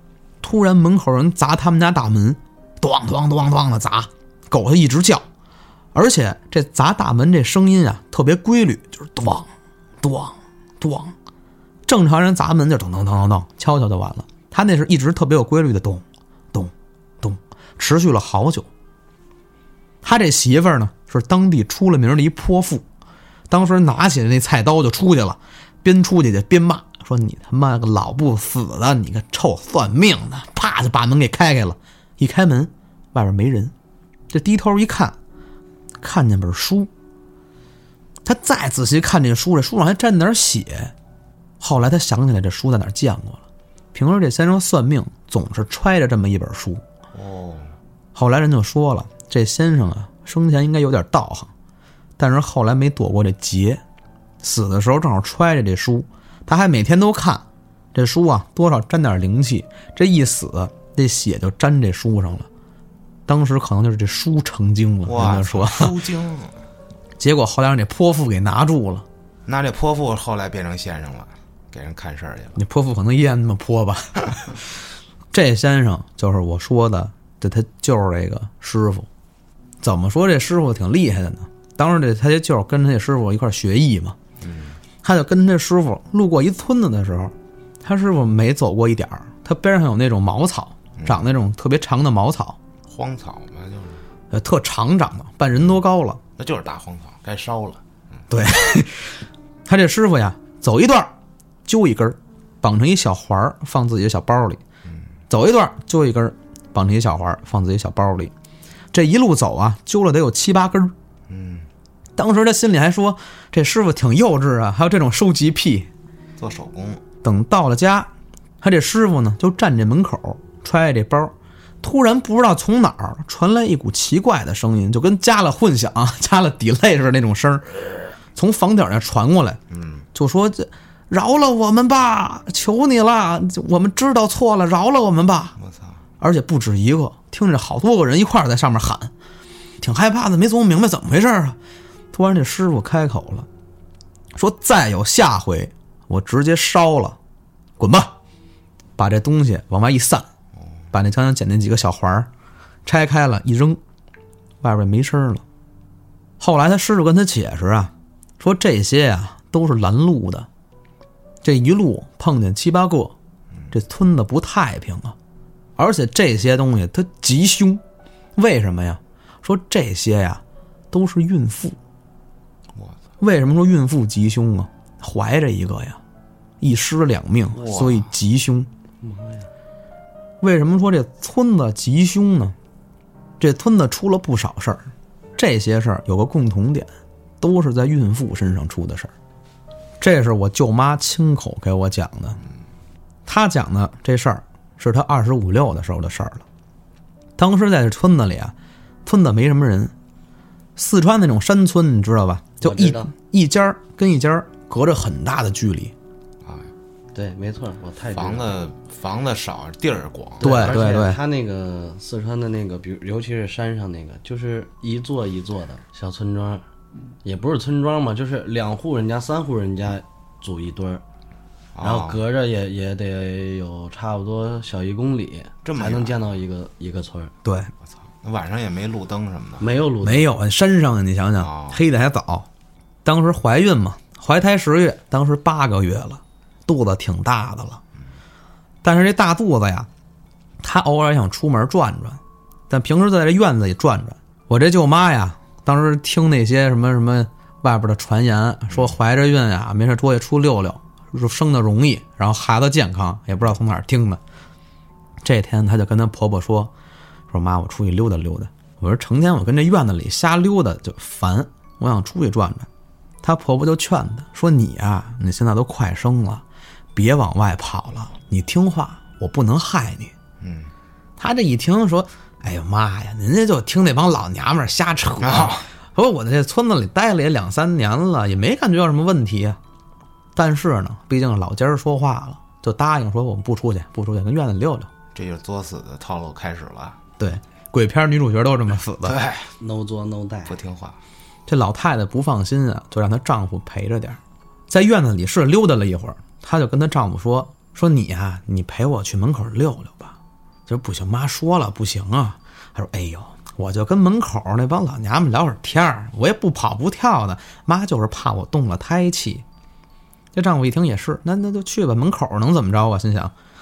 突然门口人砸他们家大门，咣咣咣咣的砸，狗它一直叫，而且这砸大门这声音啊特别规律，就是咣咣咣。正常人砸门就噔噔噔噔噔敲敲就完了，他那是一直特别有规律的咚咚咚，持续了好久。他这媳妇儿呢是当地出了名的一泼妇，当时拿起那菜刀就出去了，边出去就边骂说：“你他妈个老不死的，你个臭算命的！”啪就把门给开开了，一开门外边没人，这低头一看，看见本书。他再仔细看这书，这书上还沾点血。后来他想起来这书在哪儿见过了。平时这先生算命总是揣着这么一本书。哦，后来人就说了，这先生啊，生前应该有点道行，但是后来没躲过这劫，死的时候正好揣着这书，他还每天都看。这书啊，多少沾点灵气，这一死，这血就沾这书上了。当时可能就是这书成精了，人哇，家说。收精，结果后来让这泼妇给拿住了。那这泼妇后来变成先生了，给人看事儿去了。你泼妇可能依然那么泼吧。 这先生就是我说的，这他就是这个师傅。怎么说这师傅挺厉害的呢？当时这他这舅跟他这师傅一块儿学艺嘛，他就跟他师傅路过一村子的时候，他师傅每走过一点儿，他边上有那种茅草，长那种特别长的茅草，荒草嘛，就是呃，特长长的，半人多高了。那就是大荒草，该烧了。对，他这师傅呀，走一段儿揪一根儿，绑成一小环儿，放自己的小包里；走一段儿揪一根儿，绑成一小环儿，放自己小包里。这一路走啊，揪了得有七八根儿。嗯，当时他心里还说，这师傅挺幼稚啊，还有这种收集癖。做手工，等到了家，他这师傅呢就站这门口，揣着这包。突然不知道从哪儿传来一股奇怪的声音，就跟加了混响、 加了 delay 似的那种声儿，从房顶儿那传过来。嗯，就说这饶了我们吧，求你了，我们知道错了，饶了我们吧。我操，而且不止一个，听着好多个人一块儿在上面喊，挺害怕的，没琢磨明白怎么回事儿啊。突然这师傅开口了，说再有下回，我直接烧了，滚吧！把这东西往外一散，把那枪上捡那几个小环儿拆开了，一扔，外边没声儿了。后来他师傅跟他解释啊，说这些啊都是拦路的，这一路碰见七八个，这村子不太平啊。而且这些东西它吉凶，为什么呀？说这些呀都是孕妇，我操，为什么说孕妇吉凶啊？怀着一个呀，一尸两命，哇所以吉凶。妈呀！为什么说这村子吉凶呢？这村子出了不少事儿，这些事儿有个共同点，都是在孕妇身上出的事儿。这是我舅妈亲口给我讲的，她讲的这事儿是她二十五六的时候的事儿了。当时在这村子里啊，村子没什么人，四川那种山村你知道吧？就我知一道一家儿跟一家儿隔着很大的距离，啊，对，没错，我太知道房子房子少，地儿广，对而且对对他那个四川的那个，比如尤其是山上那个，就是一座一座的小村庄，也不是村庄嘛，就是两户人家、三户人家组一堆儿，然后啊隔着也也得有差不多小一公里，这么才能远见到一个一个村儿，对，我操，那晚上也没路灯什么的。没有路灯，没有，山上啊你想想哦，黑的还早。当时怀孕嘛，怀胎十月，当时八个月了，肚子挺大的了。但是这大肚子呀，她偶尔想出门转转，但平时在这院子里转转。我这舅妈呀，当时听那些什么什么外边的传言，说怀着孕呀，没事多去出溜溜，说生的容易，然后孩子健康，也不知道从哪儿听的。这天她就跟她婆婆说：“说妈，我出去溜达溜达。我说成天我跟这院子里瞎溜达就烦，我想出去转转。她婆婆就劝她说：“你啊，你现在都快生了，别往外跑了，你听话，我不能害你。”嗯，她这一听说：“哎呀妈呀，人家就听那帮老娘们儿瞎扯。啊说我在这村子里待了也两三年了，也没感觉有什么问题啊。但是呢，毕竟老尖儿说话了，就答应说我们不出去，不出去，跟院子里溜溜。这就是作死的套路开始了。对，鬼片女主角都这么死的。对， ，no 作 no die，不听话，这老太太不放心啊，就让她丈夫陪着点儿，在院子里是溜达了一会儿，她就跟她丈夫说：“说你啊，你陪我去门口溜溜吧。”就说不行，妈说了不行啊。她说：“哎呦，我就跟门口那帮老娘们聊会儿天儿，我也不跑不跳的，妈就是怕我动了胎气。”这丈夫一听也是，那那就去吧，门口能怎么着啊？心想，